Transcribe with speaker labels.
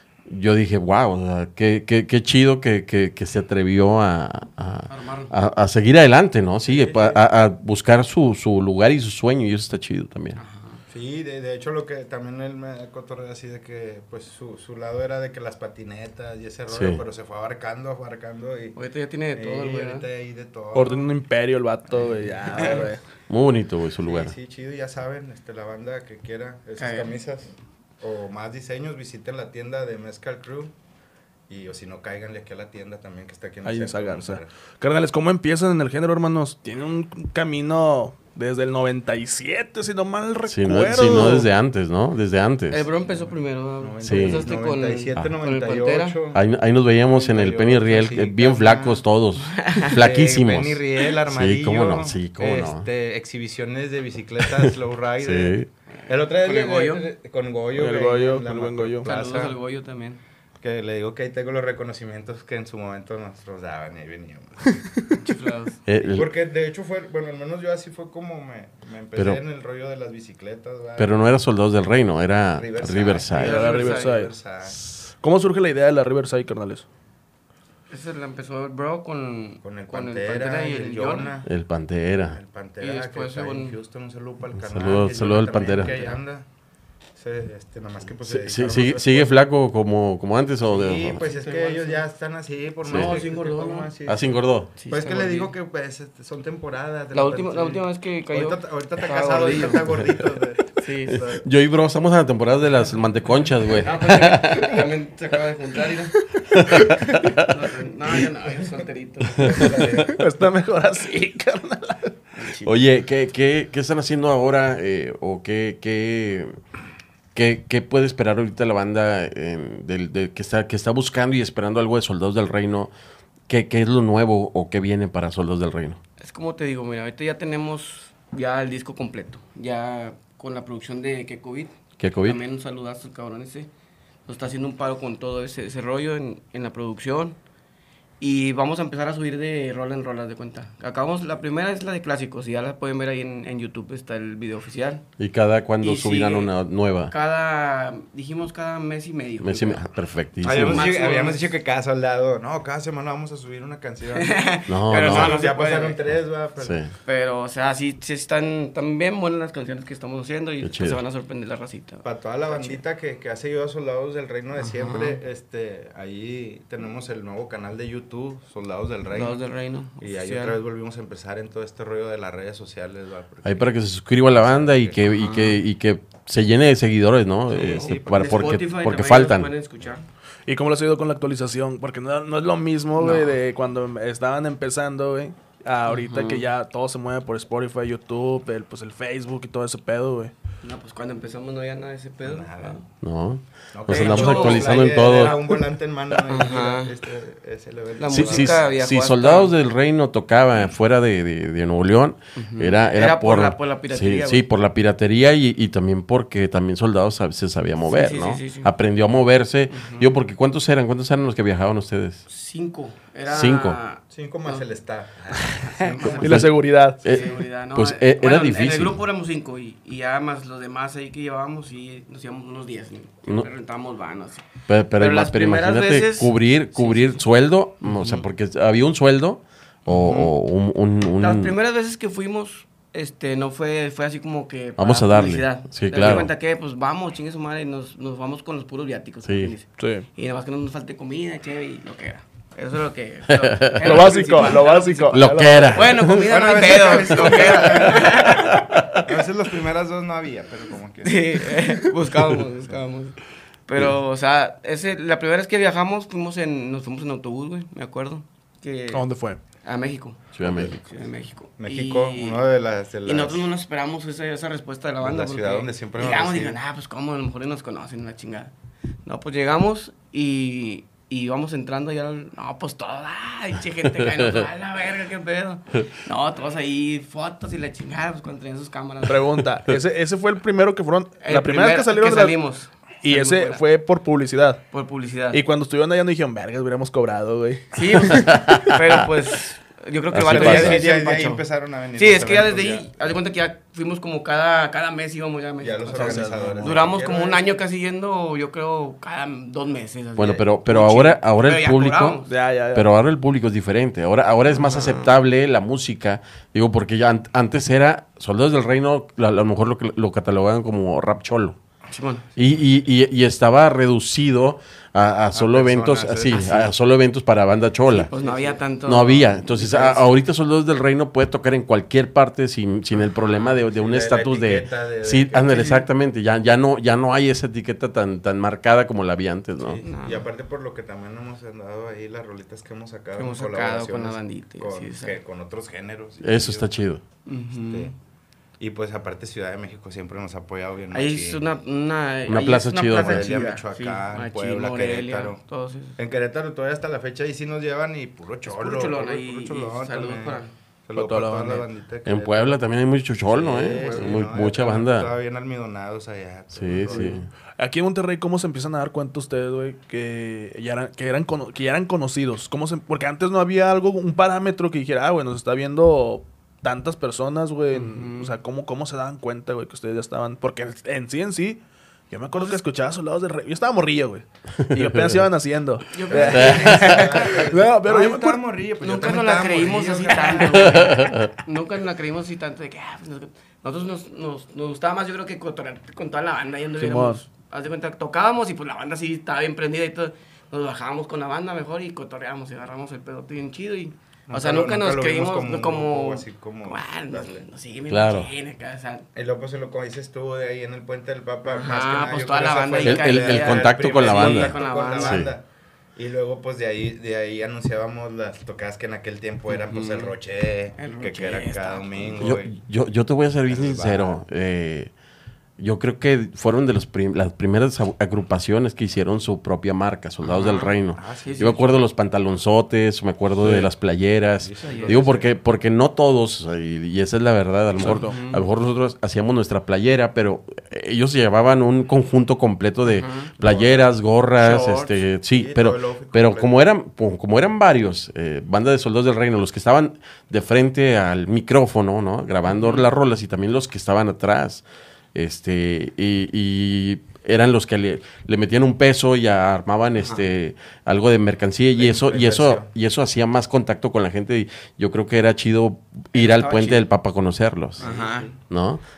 Speaker 1: yo dije, wow, o sea, qué, qué- qué chido que, que- que se atrevió a, a-
Speaker 2: Armar.
Speaker 1: a- a seguir adelante, ¿no? Sí, pa- a, a buscar su, su lugar y su sueño, y eso está chido también.
Speaker 3: Sí, de, de hecho lo que también él me cotorreó así de que pues su, su lado era de que las patinetas y ese rollo,
Speaker 1: Sí.
Speaker 3: pero se fue abarcando, abarcando y,
Speaker 2: Ahorita ya tiene de todo, el
Speaker 3: y
Speaker 2: güey.
Speaker 3: ahorita
Speaker 2: ¿verdad?
Speaker 3: ahí de todo.
Speaker 4: Orden un imperio el vato, güey. Ya, güey.
Speaker 1: Muy bonito, güey, su
Speaker 3: Sí,
Speaker 1: lugar.
Speaker 3: Sí, chido, ya saben, este, la banda que quiera esas
Speaker 2: Ahí.
Speaker 3: camisas o más diseños, visiten la tienda de Mezcal Crew y o si no, cáiganle aquí a la tienda también que está aquí en el
Speaker 4: Ahí en
Speaker 3: centro de
Speaker 4: Zagarza.
Speaker 3: Monterrey.
Speaker 4: Carnales, ¿cómo empiezan en el género, hermanos? Tiene un camino desde el 97, si no mal recuerdo.
Speaker 1: Si no, si no desde antes, ¿no? Desde antes.
Speaker 2: El bro empezó primero. ¿verdad?
Speaker 1: Sí.
Speaker 2: Empezaste con-
Speaker 3: 97,
Speaker 2: con el
Speaker 3: 98.
Speaker 1: Ahí, ahí nos veíamos en el Penny Riel, eh, bien flacos todos, flaquísimos.
Speaker 3: Eh, Benny Riel, Armadillo.
Speaker 1: Sí, cómo no, sí, cómo no.
Speaker 3: este, Exhibiciones de bicicletas Slowrider.
Speaker 1: Sí.
Speaker 3: El otro día
Speaker 2: Con
Speaker 3: le-
Speaker 2: el Goyo.
Speaker 3: le- le- con Goyo.
Speaker 4: Con el
Speaker 3: güey,
Speaker 4: Goyo,
Speaker 3: en la
Speaker 4: con el buen Goyo.
Speaker 3: plaza,
Speaker 2: Saludos al Goyo también.
Speaker 3: Que le digo que ahí tengo los reconocimientos que en su momento nosotros daban y ahí veníamos.
Speaker 2: Chiflados.
Speaker 1: Eh, el-
Speaker 3: Porque de hecho fue, bueno, al menos yo así fue como me, me empecé
Speaker 1: Pero-
Speaker 3: en el rollo de las bicicletas. ¿verdad?
Speaker 1: pero no era Soldados del Reino, era
Speaker 3: Riverside.
Speaker 1: Riverside.
Speaker 4: Era la
Speaker 2: Riverside.
Speaker 4: Riverside.
Speaker 3: Riverside.
Speaker 4: ¿Cómo surge la idea de la Riverside, carnales?
Speaker 2: Ese la empezó el bro con,
Speaker 3: Con el Pantera y el Jonah.
Speaker 1: El Pantera.
Speaker 3: El Pantera,
Speaker 2: Y después
Speaker 3: que está en
Speaker 2: según-
Speaker 3: Houston, un saludo para el
Speaker 1: Ah. Un
Speaker 3: canal.
Speaker 1: saludo-
Speaker 3: que
Speaker 1: saludo
Speaker 3: Jonah
Speaker 1: al
Speaker 3: también,
Speaker 1: Pantera.
Speaker 3: Que ahí anda. Se- este, nomás que pues...
Speaker 1: Sí,
Speaker 3: se
Speaker 1: sí,
Speaker 3: dedicaron
Speaker 1: sigue,
Speaker 3: a-
Speaker 1: sigue flaco como, como antes o de-
Speaker 3: Sí, pues es que ellos ya están así, por
Speaker 1: Sí.
Speaker 3: más
Speaker 1: No,
Speaker 3: que-
Speaker 2: sí
Speaker 3: que
Speaker 2: engordó,
Speaker 3: coman,
Speaker 2: ¿no?
Speaker 3: sí.
Speaker 1: así Ah, engordó.
Speaker 2: Sí,
Speaker 3: Pues es
Speaker 2: está
Speaker 3: que le
Speaker 2: gordillo.
Speaker 3: digo que pues, este, son temporadas. de
Speaker 2: La última, la
Speaker 3: repente-
Speaker 2: última vez que cayó.
Speaker 3: Ahorita, ahorita está
Speaker 2: estaba
Speaker 3: casado, ahorita
Speaker 2: gordillo.
Speaker 3: está gordito. güey.
Speaker 2: Sí,
Speaker 3: O
Speaker 2: sí.
Speaker 3: sea,
Speaker 1: Yo y bro, estamos en la temporada de las manteconchas, güey.
Speaker 2: Ah, pues también- también se acaba de juntar, mira. No, no, yo no, yo solterito.
Speaker 1: Eh,
Speaker 4: Está mejor así, carnal.
Speaker 3: pues,
Speaker 1: Oye, ¿qué, qué, qué están haciendo ahora eh, o qué, qué, qué, qué puede esperar ahorita la banda en- del- del que, está, que está buscando y esperando algo de Soldados del Reino? ¿Qué, qué es lo nuevo o qué viene para Soldados del Reino?
Speaker 2: Es como te digo, mira, ahorita ya tenemos ya el disco completo. Ya con la producción de que COVID.
Speaker 1: ¿Qué COVID?
Speaker 2: También un saludazo al cabrón ese. Nos está haciendo un paro con todo ese, ese rollo en, en la producción. Y vamos a empezar a subir de rola en rolas de cuenta. Acabamos, la primera es la de clásicos, y ya la pueden ver ahí en, en YouTube, está el video oficial.
Speaker 1: ¿Y cada cuándo
Speaker 2: Y
Speaker 1: subirán
Speaker 2: sigue.
Speaker 1: una nueva?
Speaker 2: Cada, dijimos cada mes y medio.
Speaker 1: Ah. Me decía- ah,
Speaker 2: Habíamos
Speaker 1: perfectísimo.
Speaker 2: Máximo.
Speaker 3: dicho- que cada soldado, no, cada semana vamos a subir una canción.
Speaker 1: No,
Speaker 3: Pero
Speaker 1: no.
Speaker 3: no,
Speaker 2: no se
Speaker 3: ya
Speaker 2: puede,
Speaker 3: pasaron
Speaker 2: güey.
Speaker 3: tres, va. Pero...
Speaker 1: Sí.
Speaker 2: Pero, o sea, sí, sí están, tan bien buenas las canciones que estamos haciendo y
Speaker 1: Qué
Speaker 2: pues,
Speaker 1: chido.
Speaker 2: se van a sorprender la racita.
Speaker 3: Para toda la bandita que, que ha seguido a Soldados del Reino de siempre, este, ahí tenemos el nuevo canal de YouTube, Soldados del Reino.
Speaker 2: Soldados del Reino.
Speaker 3: Y ahí
Speaker 2: oficial.
Speaker 3: otra vez volvimos a empezar en todo este rollo de las redes sociales, va. Porque-
Speaker 1: Ahí para que se suscriba la banda y que, y que, y que se llene de seguidores, ¿no? Este,
Speaker 3: sí,
Speaker 1: para-
Speaker 2: En
Speaker 1: porque
Speaker 2: Spotify
Speaker 1: porque
Speaker 2: también los pueden
Speaker 1: faltan.
Speaker 2: escuchar.
Speaker 4: ¿Y cómo les ha ido con la actualización? Porque no, no es lo mismo, güey, de cuando estaban empezando, güey. a Ahorita que ya todo se mueve por Spotify, YouTube, el, pues el Facebook y todo ese pedo, güey.
Speaker 2: No, pues cuando empezamos no había nada de ese pedo.
Speaker 3: pues,
Speaker 2: Ah,
Speaker 3: Nada.
Speaker 1: ¿no?
Speaker 3: No,
Speaker 1: Nos
Speaker 3: que
Speaker 1: andamos
Speaker 3: de hecho,
Speaker 1: actualizando en
Speaker 3: Slayer Era
Speaker 1: todo.
Speaker 3: un volante en mano. y
Speaker 2: Ajá.
Speaker 3: mira, este, ese level.
Speaker 2: La
Speaker 1: Sí, sí,
Speaker 2: música
Speaker 1: sí,
Speaker 2: viajó
Speaker 1: si
Speaker 2: hasta-
Speaker 1: Soldados del Reino tocaba fuera de, de- de Nuevo León, era, era,
Speaker 2: Era por la- por la piratería,
Speaker 1: Sí, sí,
Speaker 2: güey.
Speaker 1: por la piratería y, y también porque también Soldados sab- se sabía mover,
Speaker 2: sí,
Speaker 1: ¿no?
Speaker 2: sí, sí.
Speaker 1: Aprendió a moverse. Yo, porque ¿cuántos eran? ¿Cuántos eran los que viajaban ustedes?
Speaker 2: Cinco. Era
Speaker 1: Cinco.
Speaker 3: Cinco más
Speaker 2: Ah.
Speaker 3: el está.
Speaker 4: Y la seguridad.
Speaker 2: de
Speaker 1: Eh,
Speaker 2: seguridad, ¿no?
Speaker 1: pues
Speaker 2: Eh,
Speaker 1: eh,
Speaker 2: bueno,
Speaker 1: era
Speaker 2: En el
Speaker 1: difícil.
Speaker 2: grupo éramos cinco y, y ya más los demás ahí que llevábamos y nos íbamos unos diez. ¿no? Siempre
Speaker 1: No.
Speaker 2: rentábamos vanos.
Speaker 1: Pero, pero,
Speaker 2: Pero
Speaker 1: ima-
Speaker 2: las
Speaker 1: pero
Speaker 2: primeras
Speaker 1: imagínate
Speaker 2: veces-
Speaker 1: cubrir, cubrir sueldo, o sea, porque había un sueldo o, o un... un- un-
Speaker 2: Las primeras veces que fuimos, este, no fue, fue así como que.
Speaker 1: Vamos
Speaker 2: para
Speaker 1: a darle.
Speaker 2: publicidad.
Speaker 1: Sí,
Speaker 2: Te das
Speaker 1: claro.
Speaker 2: cuenta que, pues vamos, chingue su madre, y nos, nos vamos con los puros viáticos.
Speaker 1: Sí.
Speaker 2: como quien dice.
Speaker 4: Sí.
Speaker 2: Y nada más que no nos falte comida, che, y lo que era. Eso es lo que.
Speaker 4: Lo básico, lo básico.
Speaker 1: Lo que era.
Speaker 2: Bueno, comida
Speaker 3: Bueno,
Speaker 2: no
Speaker 3: a
Speaker 2: hay
Speaker 3: veces-
Speaker 2: pedo.
Speaker 3: a veces-
Speaker 2: lo que era.
Speaker 3: A veces las primeras dos no había, pero como que.
Speaker 2: Sí, eh, buscábamos, buscábamos. Pero, o sea, ese, la primera vez que viajamos fuimos en, nos fuimos en autobús, güey, me acuerdo. Que,
Speaker 4: ¿A dónde fue?
Speaker 2: A México.
Speaker 1: Ciudad de México.
Speaker 2: Ciudad de México.
Speaker 3: México,
Speaker 2: Y-
Speaker 3: una de las. de
Speaker 2: y
Speaker 3: las-
Speaker 2: nosotros no nos esperamos esa, esa respuesta de la
Speaker 3: Pues
Speaker 2: banda.
Speaker 3: la ciudad
Speaker 2: porque
Speaker 3: donde siempre nos
Speaker 2: Llegamos y
Speaker 3: reciben.
Speaker 2: dijeron, ah, pues cómo, a lo mejor y nos conocen, una chingada. No, pues llegamos y, y vamos entrando allá. al- No, pues toda, ay, che, gente que nos a la verga, qué pedo. No, todos ahí, fotos y la chingada, pues cuando tenían sus cámaras.
Speaker 4: Pregunta. Ese, ese fue el primero que fueron.
Speaker 2: El
Speaker 4: la primera vez
Speaker 2: primer-
Speaker 4: que salieron.
Speaker 2: que
Speaker 4: de la-
Speaker 2: salimos.
Speaker 4: Y
Speaker 2: Salimos
Speaker 4: ese
Speaker 2: fuera.
Speaker 4: fue por publicidad.
Speaker 2: Por publicidad.
Speaker 4: Y cuando estuvieron allá no dijeron, vergas, hubiéramos cobrado, güey.
Speaker 2: Sí, o sea, pero pues yo creo que
Speaker 1: Así
Speaker 2: vale
Speaker 3: Pero ya
Speaker 1: pasa.
Speaker 2: ya,
Speaker 3: desde
Speaker 2: ya
Speaker 3: ahí- de ahí
Speaker 2: empachó.
Speaker 3: empezaron a venir.
Speaker 2: Sí,
Speaker 3: los
Speaker 2: es que ya
Speaker 3: eventos,
Speaker 2: desde ahí, haz de cuenta que ya fuimos como cada, cada mes íbamos ya a México.
Speaker 3: Ya los
Speaker 2: O sea,
Speaker 3: organizadores.
Speaker 2: Duramos
Speaker 3: Quiero
Speaker 2: como un
Speaker 3: ver.
Speaker 2: año casi yendo, yo creo, cada dos meses. así.
Speaker 1: Bueno, pero, pero
Speaker 2: Muy
Speaker 1: ahora,
Speaker 2: chido.
Speaker 1: ahora
Speaker 2: Pero
Speaker 1: el
Speaker 2: ya
Speaker 1: público,
Speaker 2: cobramos. Ah.
Speaker 4: Ya, ya, ya.
Speaker 1: pero ahora el público es diferente. Ahora, ahora es más aceptable la música. Digo, porque ya an- antes era Soldados del Reino, la- a lo mejor lo, que- lo catalogaban como rap cholo.
Speaker 2: Simón.
Speaker 1: Y, y- y- y estaba reducido a, a solo
Speaker 3: personas,
Speaker 1: eventos,
Speaker 3: ¿eh?
Speaker 1: así, a solo eventos para banda chola.
Speaker 2: Pues no había tanto.
Speaker 1: No había. Entonces, a- ahorita Soldados del Reino puede tocar en cualquier parte sin, sin el problema de, de un
Speaker 3: Ah, de la
Speaker 1: estatus de,
Speaker 3: etiqueta, de- de
Speaker 1: Sí,
Speaker 3: que-
Speaker 1: ándale, exactamente. Ya, ya, no, ya no hay esa etiqueta tan, tan marcada como la había antes, ¿no?
Speaker 3: Sí,
Speaker 2: No.
Speaker 3: Y aparte por lo que también hemos andado ahí, las rolitas que hemos sacado.
Speaker 2: Que hemos
Speaker 3: en
Speaker 2: sacado con la
Speaker 3: colaboraciones
Speaker 2: bandita y
Speaker 3: Con,
Speaker 2: así, o sea.
Speaker 3: que- con otros géneros. y
Speaker 1: Eso
Speaker 3: así,
Speaker 1: está
Speaker 3: o-
Speaker 1: chido.
Speaker 2: Ujú.
Speaker 3: este, Y pues aparte Ciudad de México siempre nos ha apoyado bien.
Speaker 2: Ahí
Speaker 3: machín.
Speaker 2: es una, una,
Speaker 1: Una
Speaker 2: ahí
Speaker 1: plaza
Speaker 2: es una
Speaker 1: chida,
Speaker 2: plaza
Speaker 1: güey.
Speaker 2: chida,
Speaker 3: Morelia, Michoacán,
Speaker 2: machín,
Speaker 3: Puebla,
Speaker 2: Morelia,
Speaker 3: Querétaro.
Speaker 2: todos esos.
Speaker 3: En Querétaro todavía hasta la fecha y sí nos llevan y puro cholo.
Speaker 2: puro cholón ahí, y saludos
Speaker 3: también.
Speaker 2: para-
Speaker 4: para
Speaker 3: Saludos
Speaker 4: toda
Speaker 3: para toda
Speaker 4: la
Speaker 3: la
Speaker 4: bandita.
Speaker 3: bandita. de
Speaker 1: En
Speaker 3: Querétaro.
Speaker 1: Puebla también hay mucho cholo,
Speaker 3: Sí,
Speaker 1: ¿eh?
Speaker 3: sí,
Speaker 1: Muy-
Speaker 3: no,
Speaker 1: mucha
Speaker 3: ya
Speaker 1: banda.
Speaker 3: Estaba bien almidonados allá.
Speaker 1: Sí, sí.
Speaker 4: Aquí en Monterrey, ¿cómo se empiezan a dar cuenta ustedes, güey, que ya eran, que eran, cono- que ya eran conocidos? ¿Cómo se, porque antes no había algo, un parámetro que dijera, ah, güey, nos está viendo tantas personas, güey. en- O sea, ¿cómo, ¿cómo se dan cuenta, güey, que ustedes ya estaban? Porque en sí, en sí, Yo me acuerdo que escuchaba Soldados del Rey. Yo estaba morrillo, güey. Y yo apenas iban haciendo.
Speaker 2: Yo creo que
Speaker 4: no, pero yo me
Speaker 3: estaba
Speaker 4: acuerdo-
Speaker 3: morrillo, pues yo
Speaker 2: nunca
Speaker 3: también
Speaker 2: nos la
Speaker 3: estaba
Speaker 2: creímos
Speaker 3: morrillo,
Speaker 2: así
Speaker 3: güey.
Speaker 2: tanto. güey. Nunca nos la creímos así tanto de que ah, pues, nos- nosotros nos, nos, nos gustaba más, yo creo que cotorrear con toda la banda. Y anduviéramos, haz de cuenta, prendida y pues la banda sí estaba bien prendida y todo. Nos bajábamos con la banda mejor y cotorreábamos y agarramos el pedote bien chido y. o sea,
Speaker 3: Nunca lo-
Speaker 2: nunca,
Speaker 3: nunca
Speaker 2: nos
Speaker 3: lo vimos
Speaker 2: creímos
Speaker 3: como un
Speaker 2: como.
Speaker 3: grupo así como-
Speaker 2: ah, nos, nos siguen bien
Speaker 1: Claro.
Speaker 2: machín acá, o sea,
Speaker 3: El Lopo se lo como dices tú de ahí en el puente del Papa.
Speaker 2: Ajá,
Speaker 3: más que nada,
Speaker 2: pues
Speaker 3: yo
Speaker 2: toda
Speaker 3: creo
Speaker 2: la
Speaker 3: esa
Speaker 2: banda
Speaker 3: fue
Speaker 2: ahí
Speaker 3: el-
Speaker 2: caída. El- el
Speaker 3: primer
Speaker 1: contacto con la
Speaker 3: contacto
Speaker 2: banda.
Speaker 3: con la banda. Y luego pues de ahí, de ahí anunciábamos las tocadas que en aquel tiempo eran pues el Roche,
Speaker 2: El
Speaker 3: que, que era
Speaker 2: Roche,
Speaker 3: cada
Speaker 2: estaba-
Speaker 3: domingo.
Speaker 1: Yo,
Speaker 3: güey.
Speaker 1: yo, yo te voy a ser bien
Speaker 3: Ahí va.
Speaker 1: sincero. eh, yo creo que fueron de los prim- las primeras au- agrupaciones que hicieron su propia marca, Soldados del Reino.
Speaker 2: Ah, sí, sí,
Speaker 1: yo me acuerdo de los pantalonzotes, me acuerdo de las playeras. Digo, porque, porque no todos, o sea, y, y esa es la verdad, a lo, mejor, a lo mejor nosotros hacíamos nuestra playera, pero eh, ellos llevaban un conjunto completo de playeras, gorras,
Speaker 2: Shorts.
Speaker 1: este, sí,
Speaker 3: Sí,
Speaker 1: pero,
Speaker 3: todo el outfit
Speaker 1: pero
Speaker 3: completo.
Speaker 1: como eran, po- como eran varios, eh, banda de soldados del reino, los que estaban de frente al micrófono, ¿no? Grabando las rolas y también los que estaban atrás. Este, y, y eran los que le, le metían un peso y armaban este algo de mercancía y
Speaker 3: De
Speaker 1: eso, y eso,
Speaker 3: inversión.
Speaker 1: y eso hacía más contacto con la gente. Y yo creo que era chido ir al
Speaker 2: Estaba
Speaker 1: puente
Speaker 2: chido.
Speaker 1: del Papa a conocerlos.
Speaker 2: Ajá.
Speaker 1: ¿no?